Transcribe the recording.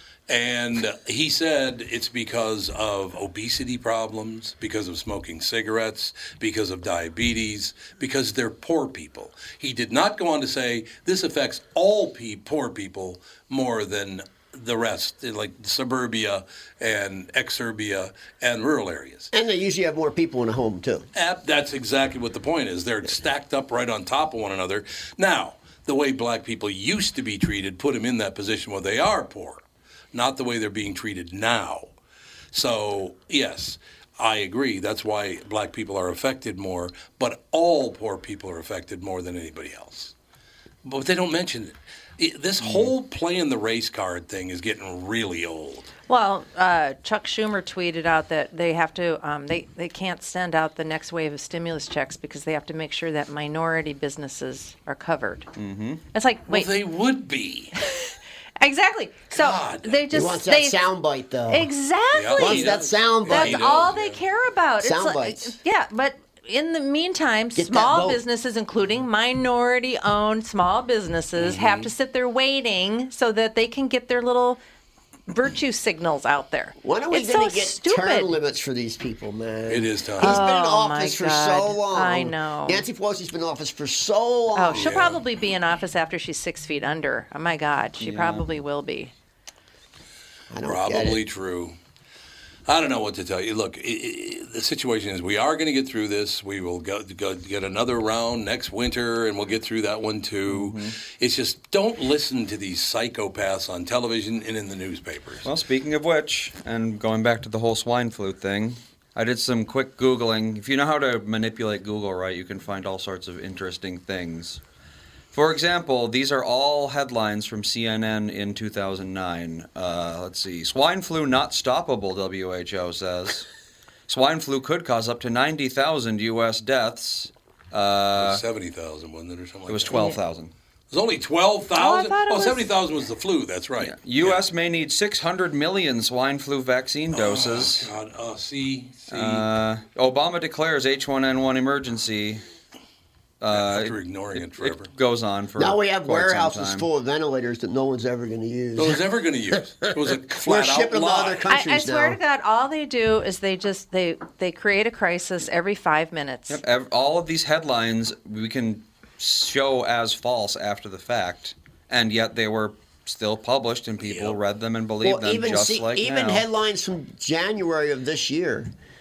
And he said it's because of obesity problems, because of smoking cigarettes, because of diabetes, because they're poor people. He did not go on to say this affects all pe- poor people more than the rest, like suburbia and exurbia and rural areas. And they usually have more people in a home too. App, that's exactly what the point is. They're stacked up right on top of one another. Now, the way black people used to be treated put them in that position where they are poor, not the way they're being treated now. So, yes, I agree. That's why black people are affected more, but all poor people are affected more than anybody else. But they don't mention it. it. This whole playing the race card thing is getting really old. Well, uh, Chuck Schumer tweeted out that they have to um, they they can't send out the next wave of stimulus checks because they have to make sure that minority businesses are covered. Mm-hmm. It's like wait, Well, they would be. exactly. So God. they He just wants they that soundbite though. Yeah, he exactly. Wants that does. sound Yeah, bite. he That's does, all they yeah. care about. It's Sound like- bites. Yeah, but in the meantime, Get that small vote. businesses, including minority-owned small businesses, have Mm-hmm. to sit there waiting so that they can get their little virtue signals out there. When are we it's gonna so get stupid. term limits for these people, man? It is time. He's been in Oh, my office for so God. long. I know. Nancy Pelosi's been in office for so long. Oh, she'll probably be in office after she's six feet under. Oh my God, she probably will be. I don't get it. Probably true. I don't know what to tell you. Look, i i the situation is we are going to get through this. We will go, go get another round next winter, and we'll get through that one too. It's just don't listen to these psychopaths on television and in the newspapers. Well, speaking of which, and going back to the whole swine flu thing, I did some quick Googling. If you know how to manipulate Google right, you can find all sorts of interesting things. For example, these are all headlines from CNN in 2009. Uh, let's see. Swine flu not stoppable, WHO says. swine flu could cause up to 90,000 U.S. deaths. Uh, Seventy thousand, wasn't it, or something? it was like that? 12,000. It was only twelve thousand. Oh, I thought it was- seventy thousand was the flu. That's right. U.S. may need 600 million swine flu vaccine doses. Oh, God, uh, see, see, Uh, Obama declares H1N1 emergency. after ignoring it forever. It goes on for Now we have quite some warehouses time. full of ventilators that no one's ever going to use. No one's ever going to use. It was a flat out shipping them to lie. other I, I countries swear now. to God, all they do is they just they they create a crisis every five minutes. Ev- All of these headlines we can show as false after the fact, and yet they were still published and people Yep. read them and believed Well, them even just see, like even now. headlines from January of this year,